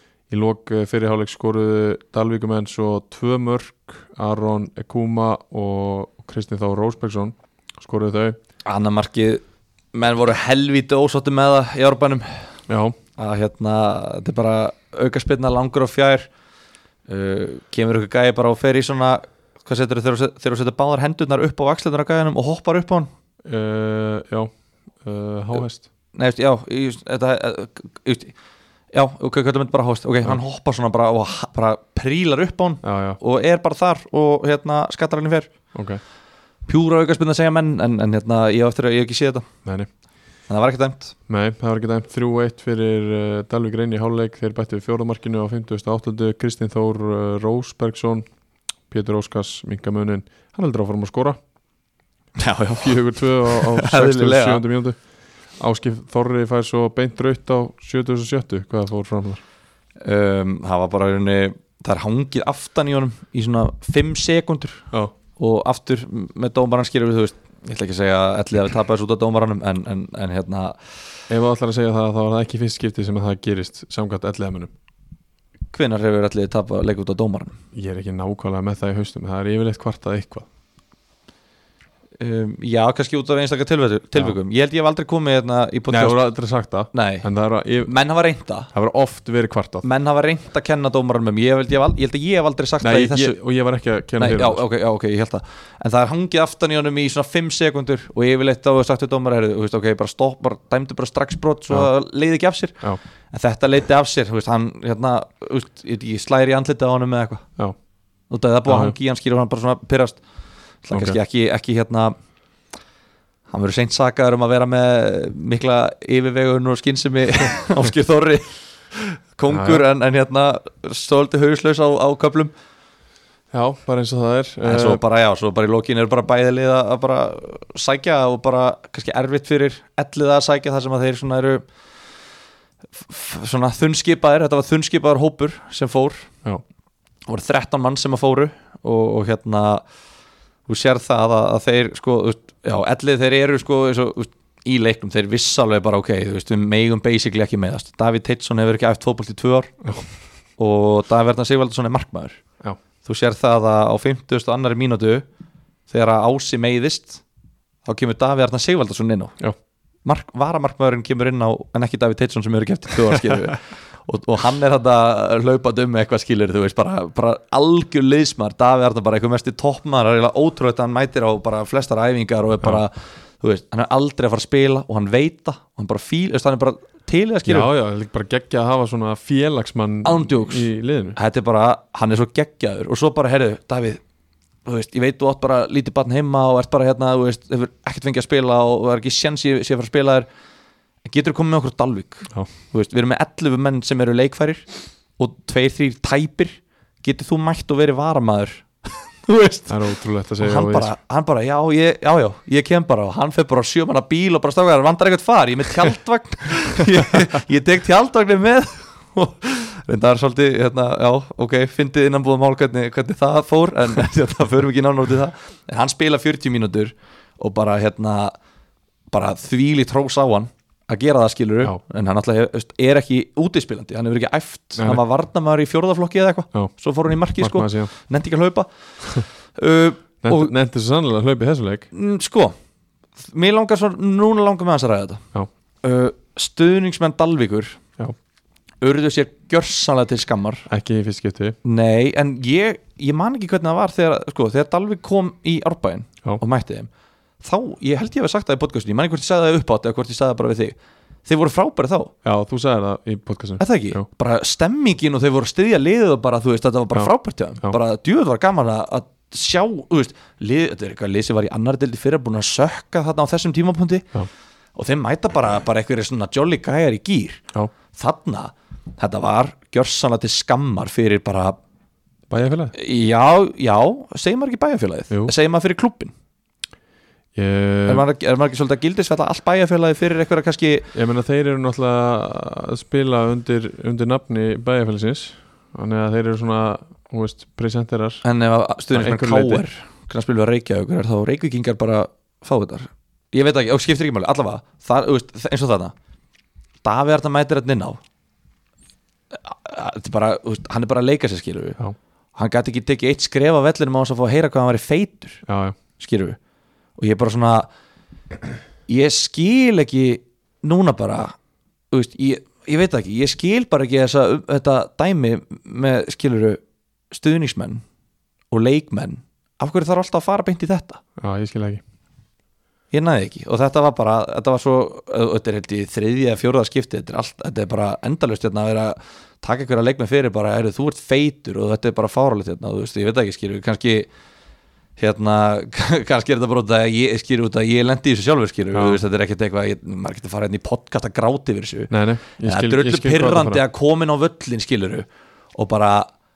Í lok fyrirháleik skoruðu Dalvíkumenn svo tvö mörk Aron Ekuma og Kristinn Þá Rósbergsson skoruðu þau annar markið, menn voru helvítið ósáttu með það í árbænum Já, að hérna, þetta er bara aukaspilna langur og fjær uh, kemur ykkur gæi bara og fer í svona hvað setur þau þegar þú setur báðar hendurnar upp á axlunar á gæjanum og hoppar upp á hann uh, já uh, Háhest Nei, veist, já, í- þetta eh, just, já, ok, kallum þetta bara hóst ok, hann hoppar svona bara og ha- bara prílar upp á hann Já, já, og er bara þar og hérna skattar hann í fer ok, pjúra aukaspilna segja menn, en, en hérna ég á eftir að ég hef ekki sé þetta, neini en það var ekki dæmt Nei, það var ekki dæmt 3-1 fyrir uh, Dalvik Reyni í háluleik, þeir bættu við fjóramarkinu á 58. Kristinn Þór uh, Rósbergsson, Pétur Óskars minkamunin, hann heldur áfram að skora já, já, 4-2 á, á Eðlilega. 67. mínútu Áskif Þorri fær svo beint raut á 77. hvað fór fram þar um, það var bara í rauninni, það er hangið aftan í honum í svona 5 sekundur Já, og aftur m- með dómarann skýrur við, þú veist, ég ætla ekki að segja ætli að við tapa þessu út af dómaranum en, en, en hérna, ef þú ætlar að segja það þá var það ekki fyrst skipti sem að það gerist samkvæmt 11 munum hvenar hefur ætli að tapa leik út af dómaranum Ég er ekki nákvæmlega með það í haustum, það er yfirleitt kvartað eitthvað um, já, kannski út af einstaka tilvegu- tilvikum ég held ég hef aldrei komið hérna í Nei, þú podcast er aldrei sagt það, Nei, en það er, yf- menn hafa reynda það er oft verið kvartað menn hafa reynda að kenna dómaranum um ég, held ég, hef al- ég held að ég hef aldrei sagt það Nei, í þessu ég, og ég var ekki að kenna Nei, fyrir já, það, sko. ok, já, ok, ég held það En það er hangið aftan í honum í svona 5 sekundur og yfirleitt á sagt við dómar heyrðu, þú veist, ok, bara stopp, bara dæmdu bara strax brot svo Já. það leiði ekki af sér Já, En þetta leiði af sér, þú veist, hann hérna, þú veist, ég veit ekki, slæri í andlitið á honum eða eitthvað já, Þú veist, það er búið Já, að já. hangi í hann skýr og hann bara svona pyrrast Það Ok. okay. kannski ekki, ekki hérna Hann verður seint sakaður um að vera með mikla yfirvegun og skynsemi áskýr þorri kongur En, en hérna stóldi hauslaus á, á köplum já, bara eins og það er Eh, En svo bara, já, svo bara í lokin eru bara bæði lið að að bara sækja og bara kannski erfitt fyrir elliða að sækja þar sem að þeir svona eru f- f- svona þunnskipaðir, þetta var þunnskipaðar hópur sem fór, Já, það voru 13 mann sem að fóru og, og hérna þú sér það að, að þeir sko, þú veist, já, ellið þeir eru sko svo, í leiknum, þeir viss alveg bara ok þú veist, við megum basically ekki meðast Davíð Teitsson hefur ekki æft fótbolt í tvö ár og Davíð Verna Sigvaldarsson er markmaður já, þú sér það að á 50. annari mínútu þegar að Ási meiðist þá kemur Davíð Arnar Sigvaldarsson inn á já, Mark, varamarkmaðurinn kemur inn á en ekki Davíð Teitsson sem eru kæft í tjóðarskilu og, og hann er þetta hlaupað um eitthvað skilur þú veist, bara, bara algjör liðsmar Davíð Arnar bara eitthvað mest í toppmaður það er ótrúlega að hann mætir á bara flestar æfingar og er bara, þú veist, hann er aldrei að fara að spila og hann veita og hann bara fíl, þú veist, hann er bara til í að já, skilur já, það er bara geggja að hafa svona félagsmann Án djóks. í liðinu þetta er bara, hann er svo geggjaður og svo bara, heyrðu, Davíð þú veist, ég veit þú átt bara lítið barn heima og ert bara hérna, þú veist, hefur ekkert fengið að spila og það er ekki séns ég sé að fara að spila þér En getur þú komið með okkur á Dalvík Já. þú veist, við erum með 11 menn sem eru leikfærir og tveir, þrýr tæpir getur þú mætt og verið varamaður þú veist Það er ótrúlegt að og segja hann og ég- bara, hann bara, já, ég, já, já, ég kem bara og hann fer bara á sjömanna bíl og bara strákar, hann vandar eitthvað far, ég er með tjaldvagn ég, ég tek tjaldvagnir með og reyndar svolítið, hérna, já, ok, fyndið innan búið mál hvernig, hvernig það fór, en það förum ekki nánar út í það, en hann spila 40 mínútur og bara, hérna bara þvíli trós á hann að gera það skilur Já. en hann alltaf þú veist, er ekki útispilandi, hann hefur ekki æft Nei, hann nei. var varnamaður í fjórðaflokki Já. eða eitthvað svo fór hann í markið sko, Markmaður síðan. nefndi ekki að hlaupa uh, og Nefnt- Nefndi svo sannlega að hlaupi þessu leik Mm, sko mér langar svo, núna langar með hans að ræða þetta Já, uh, stuðningsmenn Dalvíkur já, urðu sér gjörsanlega til skammar ekki í fyrst skipti nei, en ég, ég man ekki hvernig það var þegar, sko, þegar Dalvík kom í árbæin Já. og mætti þeim þá, ég held ég hef sagt það í podcastinu, ég man ekki hvort ég sagði það uppátt eða hvort ég sagði það bara við þig þeir voru frábæri þá, Já, þú sagði það í podcastinu er það ekki? Jú. bara stemmingin og þeir voru að styðja liðið og bara, þú veist, þetta var bara Já. frábært hjá þeim Já. bara djúið var gaman að- að sjá, þú veist, lið, þetta er eitthvað lið sem var í annar deldi fyrir búin að sökka þarna á þessum tímapunkti Já, og þeim mæta bara, bara einhverjir svona jolly gæjar í gýr Já, þarna, þetta var gjörsanlega til skammar fyrir bara bæjarfélag já, já, segir maður ekki bæjarfélagið Jú. segir maður fyrir klubbin er, ég, maður ekki- er maður ekki svolítið að gildisfella allt bæjarfélagið fyrir einhverja kannski ég meina þeir eru náttúrulega að spila undir, undir nafni bæjarfélagsins Þannig að þeir eru svona, hú veist, presenterar en ef stuðnismenn Að einhverju K.R. knarspilur að reykja ykkur þá reykvíkingar bara fá þetta ég veit ekki, og skiptir ekki máli, allavega þar, þú veist, eins og þarna Davi Arna mætir þetta inn á þetta er bara, þú veist, hann er bara að leika sér skilur við Já, hann gæti ekki tekið eitt skref af vellinum á þess að fá að heyra hvað hann væri feitur já, já, skilur við og ég er bara svona ég skil ekki núna bara þú veist, ég, ég veit það ekki, ég skil bara ekki þessa, þetta dæmi með skilur við stuðningsmenn og leikmenn af hverju þarf alltaf að fara beint í þetta já, ég skil það ekki ég næði ekki og þetta var bara þetta var svo, þetta er held í þriðja eða fjórða skipti, þetta er, allt, þetta er bara endalaust hérna að vera að taka einhverja leikmenn fyrir bara, heyrðu, þú ert feitur og þetta er bara fáralegt hérna, þú veist, ég veit það ekki skilur, við, kannski hérna, kannski er þetta bara út að ég skilur út að ég lendi í þessu sjálfur skilur, Já. við, þú veist, þetta er ekkert eitthvað, ég, maður getur farið hérna í podcast að gráti yfir þessu Nei, nei, ég þetta skil, er ég öllu skil hvað um. það pirrandi fara að komin á völlin skilur og bara